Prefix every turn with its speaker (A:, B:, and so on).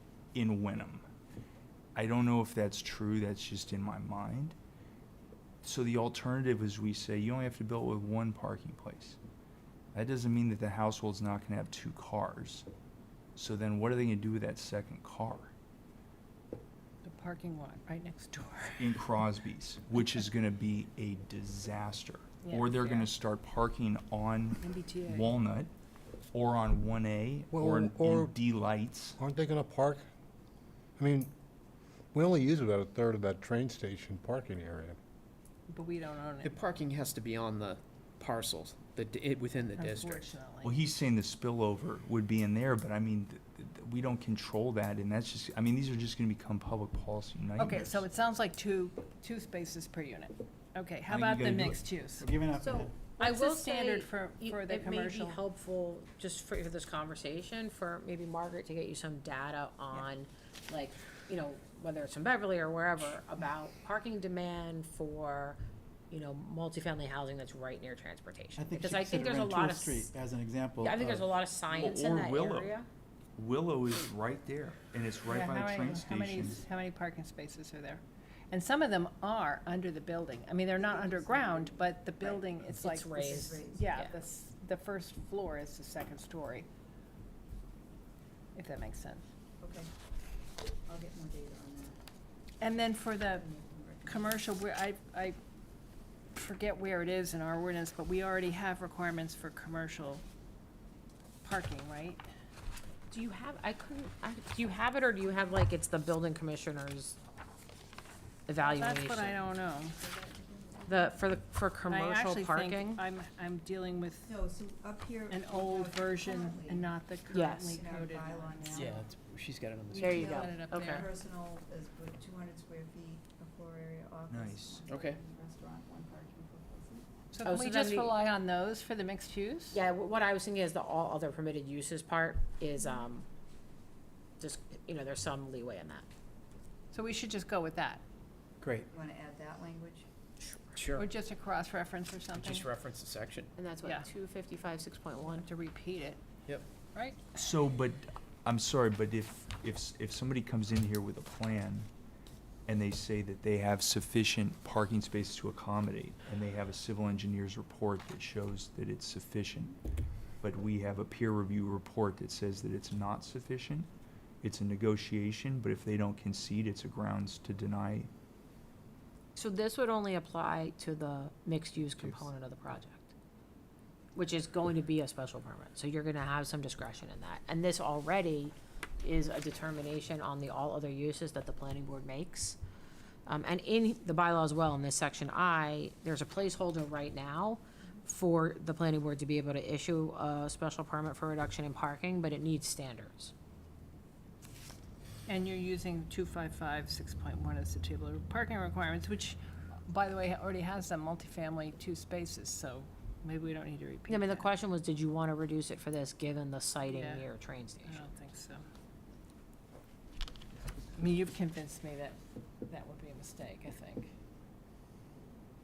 A: in Wenham. I don't know if that's true, that's just in my mind. So the alternative is we say you only have to build with one parking place. That doesn't mean that the household's not gonna have two cars. So then what are they gonna do with that second car
B: The parking lot right next door.
A: in Crosby's, which is gonna be a disaster? Or
B: Yeah,
A: they're
B: yeah.
A: gonna start parking on
B: MBTA.
A: Walnut or on one A or
C: Well,
A: in-
C: or-
A: in D lights.
C: Aren't they gonna park? I mean, we only use about a third of that train station parking area.
B: But we don't own
D: The
B: it,
D: parking has to be on the parcels, the, di- it, within the district.
A: Well,
B: unfortunately.
A: he's saying the spillover would be in there, but I mean, th- th- th- we don't control that, and that's just, I mean, these are just gonna become public policy nightmares.
B: Okay, so it sounds like two, two spaces per unit. Okay, how
A: I think you
B: about the
A: gotta do it.
B: mixed use?
E: We're giving up on
F: So,
E: it.
B: I
F: let's
B: will
F: just
B: standard
F: say
B: for-
F: you-
B: for the
F: It may
B: commercial.
F: be helpful, just for, for this conversation, for maybe Margaret to get you some data on, like, you know, whether it's from Beverly or wherever, about parking demand for, you know, multifamily housing that's right near
E: I
F: transportation.
E: think
F: Because
E: she
F: I
E: said
F: think there's a lot
E: Rantoul
F: of, s-
E: Street as an example.
F: yeah, I think there's a
E: of-
F: lot of science in
A: or
F: that
A: Willow.
F: area.
A: Willow is right there, and it's right
B: Yeah,
A: by
B: how
A: the
B: many-
A: train
B: how many
A: station.
B: s- How many parking spaces are there? And some of them are under the building. I mean, they're not underground, but the building, it's
F: It's
B: like. the s-
F: raised,
B: Yeah,
F: yeah.
B: the, s- the first floor is the second story. If that makes sense.
G: Okay, I'll get more data on that.
B: And then for the
G: and we can recommend.
B: commercial, where I, I forget where it is in our ordinance, but we already have requirements for commercial parking, right?
F: Do you have, I couldn't, I, do you have it, or do you have, like, it's the building commissioner's evaluation?
B: That's what I don't know.
F: The, for the, for
B: I
F: commercial
B: actually
F: parking?
B: think I'm, I'm dealing with
G: No, so up here.
B: an
G: we
B: old
G: have
B: version
G: currently
B: and not the
F: Yes.
B: currently
G: in our
B: coded
G: bylaw
B: one.
G: now,
D: Yeah, it's- she's got it on the.
F: There you
G: Yeah.
F: go,
B: Put it up
F: okay.
B: there.
G: Personal is with two hundred square feet, a floor area
A: Nice.
G: office. one
D: Okay.
G: parking Restaurant, one parking for business.
B: So
F: Oh,
B: can
F: so
B: we
F: then
B: just
F: we-
B: rely on those for the mixed use?
F: Yeah, wh- what I was thinking is the all other permitted uses part is, um, just, you know, there's some leeway in that.
B: So we should just go with that,
D: Great,
G: You wanna add that language?
D: sure.
B: or just a cross-reference or something,
D: Just reference the section.
F: And that's
B: Yeah.
F: what, two fifty-five, six point one?
B: to repeat it,
D: Yep.
B: right?
A: So, but, I'm sorry, but if, if, s- if somebody comes in here with a plan, and they say that they have sufficient parking spaces to accommodate, and they have a civil engineer's report that shows that it's sufficient, but we have a peer review report that says that it's not sufficient, it's a negotiation, but if they don't concede, it's a grounds to deny
F: So this would only apply to the mixed-use component of the project, which is going to be a special permit, so you're gonna have some discretion in that. And this already is a determination on the all other uses that the planning board makes. Um, and in the bylaw as well, in this section I, there's a placeholder right now for the planning board to be able to issue a special permit for reduction in parking, but it needs standards.
B: And you're using two five five, six point one as the table of parking requirements, which, by the way, ha- already has some multifamily two spaces, so maybe we don't need to repeat
F: I mean, the
B: that.
F: question was, did you wanna reduce it for this, given the sighting
B: Yeah.
F: near a train
B: I
F: station?
B: don't think so. I mean, you've convinced me that that would be a mistake, I think.